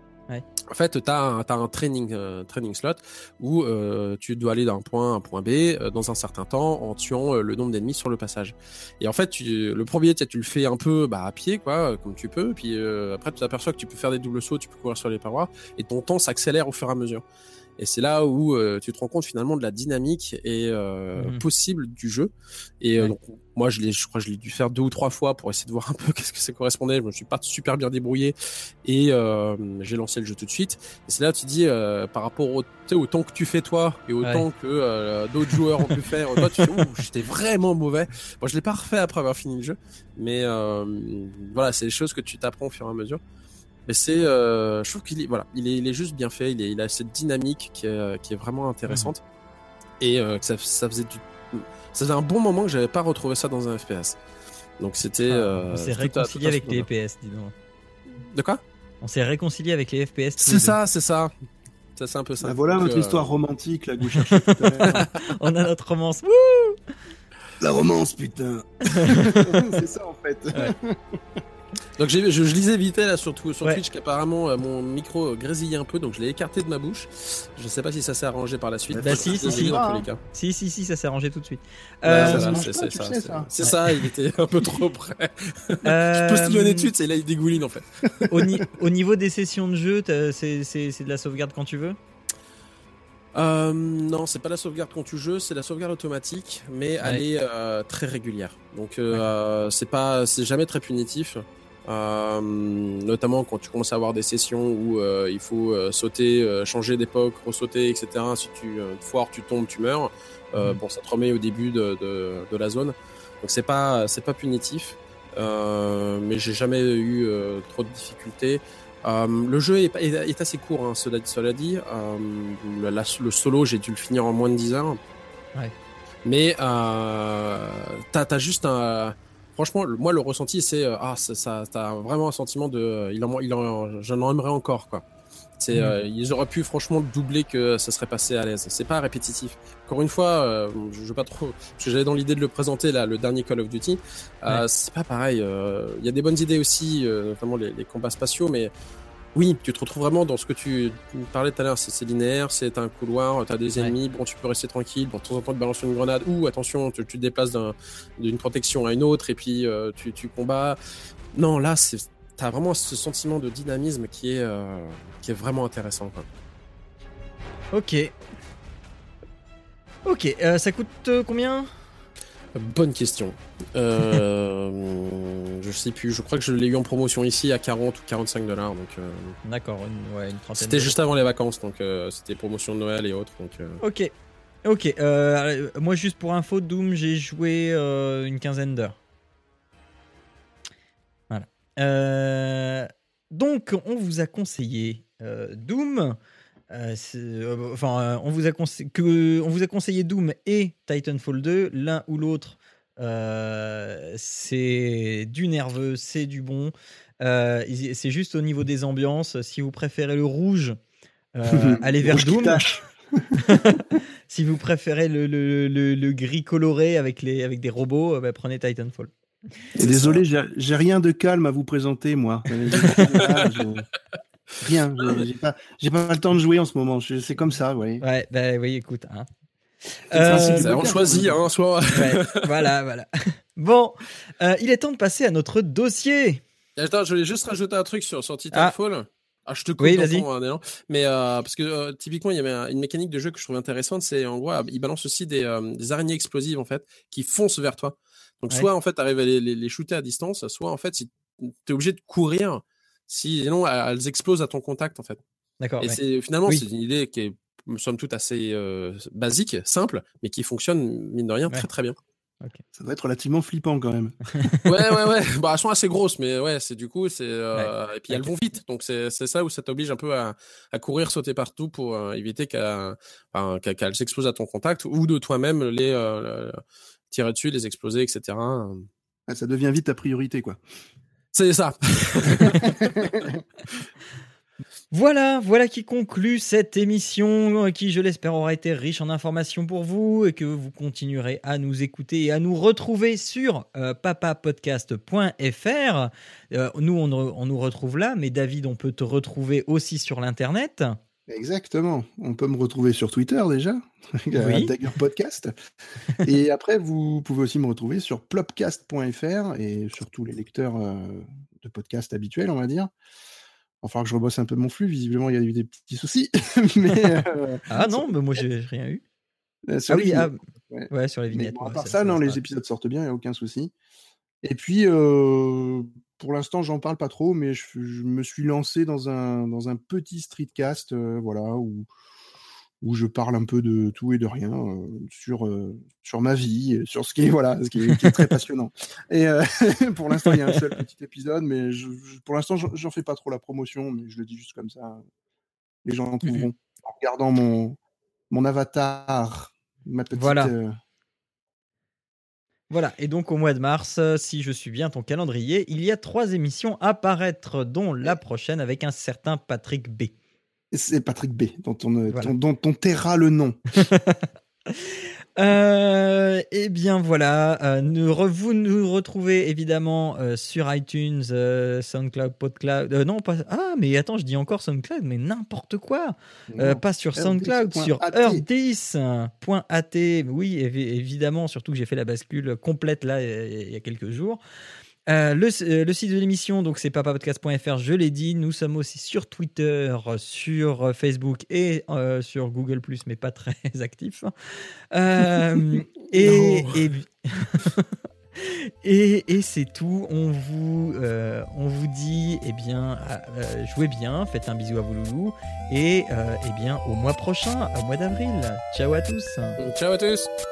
En fait, tu as, un- training, euh, training slot où euh, tu dois aller d'un point à un point B euh, dans un certain temps en tuant euh, le nombre d'ennemis sur le passage. Et en fait, tu, le premier, tu le fais un peu bah, à pied, quoi, euh, comme tu peux. Puis euh, après, tu t'aperçois que tu peux faire des doubles sauts, tu peux courir sur les parois, et ton temps s'accélère au fur et à mesure. Et c'est là où euh, tu te rends compte finalement de la dynamique et euh, Mhm. possible du jeu. Et euh, Ouais. donc, moi, je, l'ai, je crois que je l'ai dû faire deux ou trois fois pour essayer de voir un peu qu'est-ce que ça correspondait. Je me suis pas super bien débrouillé et euh, j'ai lancé le jeu tout de suite. Et c'est là où tu dis, euh, par rapport au, au temps que tu fais toi et au Ouais. temps que euh, d'autres joueurs ont pu faire, toi tu j'étais vraiment mauvais. Bon, je l'ai pas refait après avoir fini le jeu, mais euh, voilà, c'est des choses que tu t'apprends au fur et à mesure. Mais c'est, euh, je trouve qu'il est, voilà, il est, il est juste bien fait. Il, est, il a cette dynamique qui est, qui est vraiment intéressante et euh, ça, ça faisait du, ça faisait un bon moment que j'avais pas retrouvé ça dans un FPS. Donc c'était. Ah, euh, on s'est réconcilié avec les. FPS, dis donc. De quoi? On s'est réconcilié avec les FPS. C'est ça, c'est ça. Ça, c'est un peu ça. Bah voilà notre euh, histoire romantique là que vous cherchez tout à l'heure. deux. On a notre romance. Wouh La romance, putain. c'est ça en fait. Donc je, je lisais vite là sur, sur Ouais. Twitch qu'apparemment euh, mon micro grésillait un peu, donc je l'ai écarté de ma bouche. Je sais pas si ça s'est arrangé par la suite. Bah, si, si, si. Dans tous les cas. Si, si, si, ça s'est rangé tout de suite. Euh, c'est, ça, il était un peu trop près. Je euh, postillonnais dessus, c'est là il dégouline en fait. au, ni- au niveau des sessions de jeu, c'est de la sauvegarde quand tu veux? Euh, non, c'est pas la sauvegarde quand tu joues, c'est la sauvegarde automatique, mais elle est euh, très régulière. Donc euh, euh, c'est pas, c'est jamais très punitif. Euh, notamment quand tu commences à avoir des sessions où euh, il faut sauter, euh, changer d'époque, ressauter, etc. Si tu euh, foires, tu tombes, tu meurs. Euh, Mhm. Bon, ça te remet au début de, de, de la zone. Donc c'est pas, c'est pas punitif. Euh, mais j'ai jamais eu euh, trop de difficultés. Euh, le jeu est, est, est assez court, hein, cela, cela dit. Euh, le, la- le solo, j'ai dû le finir en moins de 10 heures. Ouais. Mais euh, t'as as juste un. Franchement, moi, le ressenti, c'est euh, ah, ça, ça, t'as vraiment un sentiment de, il en, il en, j'en en aimerais encore, quoi. C'est, Mhm. euh, ils auraient pu franchement doubler que ça serait passé à l'aise. C'est pas répétitif. Encore une fois, euh, je veux pas trop, parce que j'avais dans l'idée de le présenter là, le dernier Call of Duty. Euh. C'est pas pareil. euh, Il y a des bonnes idées aussi, euh, notamment les, les combats spatiaux, mais oui, tu te retrouves vraiment dans ce que tu parlais tout à l'heure. C'est linéaire, c'est un couloir, tu as des Ouais. ennemis, bon, tu peux rester tranquille. Bon, de temps en temps, tu balances une grenade ou attention, tu, tu te déplaces d'un- d'une protection à une autre et puis euh, tu, tu combats. Non, là, c'est T'as vraiment ce sentiment de dynamisme qui est, euh, qui est vraiment intéressant. Quoi. Ok. Ok, euh, ça coûte euh, combien? Bonne question. Je sais plus. Je crois que je l'ai eu en promotion ici à 40 ou 45 dollars. D'accord, une, ouais, une trentaine. c'était juste avant les vacances, donc c'était promotion de Noël et autres. Donc Ok. Ok, moi juste pour info, Doom, j'ai joué une quinzaine d'heures. Euh, donc, on vous a conseillé euh, Doom. euh, enfin, on, vous a conseillé, que, on vous a conseillé Doom et Titanfall 2. L'un ou l'autre, c'est du nerveux, c'est du bon. C'est juste au niveau des ambiances. Si vous préférez le rouge, allez vers Rouge Doom. si vous préférez le, le- le- le gris coloré avec, les, avec des robots, bah, prenez Titanfall. Et désolé, j'ai rien de calme à vous présenter, moi. Ah, je- Rien, j'ai pas, pas le temps de jouer en ce moment. C'est comme ça, ouais. Ouais, bah oui, écoute. Hein. Euh, Ça, on choisit, hein, soit. ouais, voilà, voilà. Bon, euh, il est temps de passer à notre dossier. Attends, je voulais juste rajouter un truc sur, sur Titanfall. Ah. je te coupe, Oui, dans vas-y. élan. mais euh, parce que euh, typiquement, il y avait un- une mécanique de jeu que je trouve intéressante, c'est en gros, il balance aussi des, euh, des araignées explosives en fait qui foncent vers toi. Donc Ouais. soit en fait, tu arrives à les, les, les shooter à distance, soit en fait, si tu es obligé de courir, sinon elles explosent à ton contact en fait. D'accord. Et ouais. c'est finalement Oui. c'est une idée qui est somme toute assez euh, basique, simple, mais qui fonctionne mine de rien Ouais. très très bien. Ça doit être relativement flippant quand même. Ouais ouais ouais. Bah elles sont assez grosses, mais ouais c'est du coup c'est euh, et puis elles vont vite, donc c'est c'est ça où ça t'oblige un peu à, à courir, sauter partout pour euh, éviter qu'elles enfin, s'explosent à ton contact ou de toi-même les euh, tirer dessus, les exploser, etc. Ah, Ça devient vite ta priorité, quoi. C'est ça. Voilà, voilà qui conclut cette émission euh, qui, je l'espère, aura été riche en informations pour vous et que vous continuerez à nous écouter et à nous retrouver sur euh, papapodcast.fr. Euh, nous, on, on nous retrouve là, mais David, on peut te retrouver aussi sur l'Internet. Exactement. On peut me retrouver sur Twitter déjà, Oui. Dagger Podcast. et après, vous pouvez aussi me retrouver sur plopcast.fr et sur tous les lecteurs euh, de podcasts habituels, on va dire. Enfin, que je rebosse un peu mon flux. Visiblement, il y a eu des petits soucis. Mais euh, Ah non, mais moi, j'ai rien eu. euh, sur Ah oui, ah, ouais. ouais, sur les vignettes. bon, à part ça- ça, non, les épisodes sortent bien, il n'y a aucun souci. Et puis, euh, pour l'instant, j'en parle pas trop, mais je, je me suis lancé dans un, dans un petit streetcast, euh, voilà, où, où je parle un peu de tout et de rien euh, sur, sur ma vie, sur ce qui est, voilà, ce qui est, qui est très passionnant. Et pour l'instant, il y a un seul petit épisode, mais je, je- pour l'instant, j'en- j'en fais pas trop la promotion, mais je le dis juste comme ça. Les gens en trouveront en regardant mon, mon avatar, ma petite. Voilà. Voilà, et donc au mois de mars, euh, si je suis bien ton calendrier, il y a trois émissions à paraître, dont la prochaine avec un certain Patrick B. C'est Patrick B, dont on, euh, Voilà. dont on taira le nom. Euh, eh bien voilà, euh, nous re- vous nous retrouvez évidemment euh, sur iTunes, euh, SoundCloud, PodCloud. non, pas. Ah, mais attends, je dis encore SoundCloud, mais n'importe quoi. Pas sur SoundCloud, 10.at. sur earth10.at. Oui, évi- évidemment, surtout que j'ai fait la bascule complète là il y a quelques jours. Euh, le, euh, le site de l'émission, donc c'est papapodcast.fr, je l'ai dit. Nous sommes aussi sur Twitter, sur euh, Facebook et euh, sur Google, mais pas très actifs. Euh, et, Non. et, et, et c'est tout. On vous, euh, on vous dit, eh bien, euh, jouez bien, faites un bisou à vos loulous. Et euh, eh bien, au mois prochain, au mois d'avril. Ciao à tous. Ciao à tous.